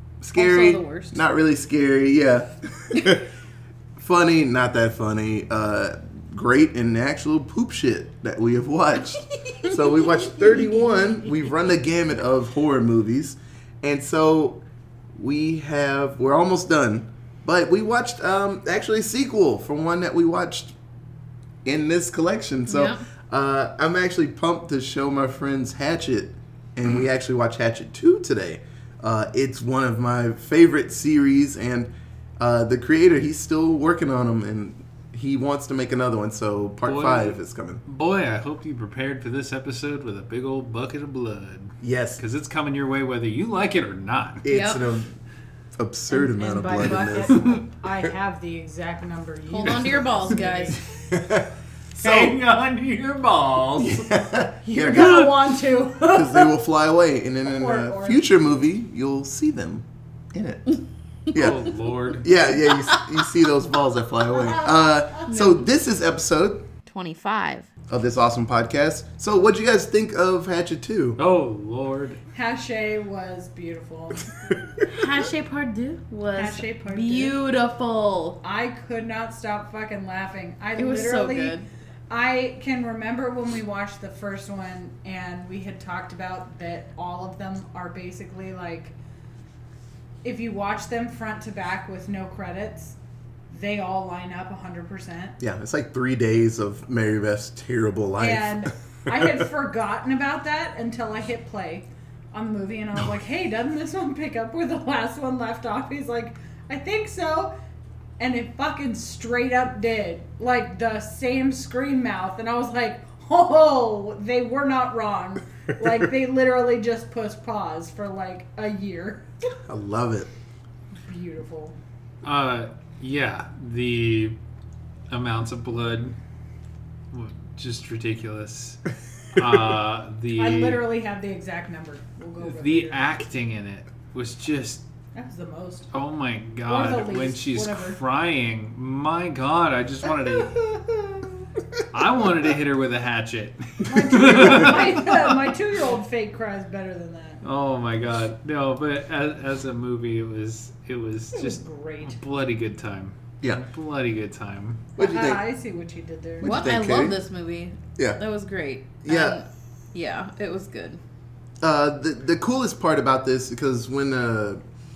scary, Also the worst. not really scary, yeah. funny, not that funny. Uh, great and actual poop shit that we have watched. so we watched 31. We've run the gamut of horror movies. And so we have we're almost done. But we watched um actually a sequel from one that we watched in this collection. So uh, I'm actually pumped to show my friends Hatchet, and we actually watched Hatchet 2 today. Uh, it's one of my favorite series, and uh, the creator, he's still working on them, and he wants to make another one, so part Boy. 5 is coming. Boy, I hope you prepared for this episode with a big old bucket of blood. Yes, Because it's coming your way whether you like it or not. it's Yep. an um, absurd And- amount and of by blood in this. I have the exact number. You Hold on to your balls, guys. so, Hang on to your balls. You're gonna want to. because they will fly away, and then in Or- a or- future movie, you'll see them in it. Yeah. Oh, Lord. Yeah, yeah, you, you see those balls that fly away. Uh, so this is episode 25. of this awesome podcast. So what'd you guys think of Hatchet 2? Oh, Lord. Hache was beautiful. Hache Pardue was Hache Pardue. beautiful. I could not stop fucking laughing. I It was so literally, good. I can remember when we watched the first one and we had talked about that all of them are basically like if you watch them front to back with no credits, they all line up 100%. Yeah, it's like three days of Mary Beth's terrible life. And I had forgotten about that until I hit play on the movie, and I was like, "Hey, doesn't this one pick up where the last one left off?" He's like, "I think so," and it fucking straight up did, like the same scream mouth, and I was like, "Oh, they were not wrong." like they literally just pushed pause for like a year. I love it. Beautiful. Uh, yeah, the amounts of blood were just ridiculous. Uh, the I literally have the exact number. We'll go over the later. acting in it was just That was the most. oh my god the when she's whatever. crying my god i just wanted to i wanted to hit her with a hatchet my, uh, two-year-old fake cries better than that. oh my god no but as, as a movie it was it was It was just great. bloody good time Yeah. bloody good time What'd you think? I see what you did there. What'd What? you I think, love this movie. Yeah. That was great. Yeah. Um, yeah, it was good. Uh, the the coolest part about this because when uh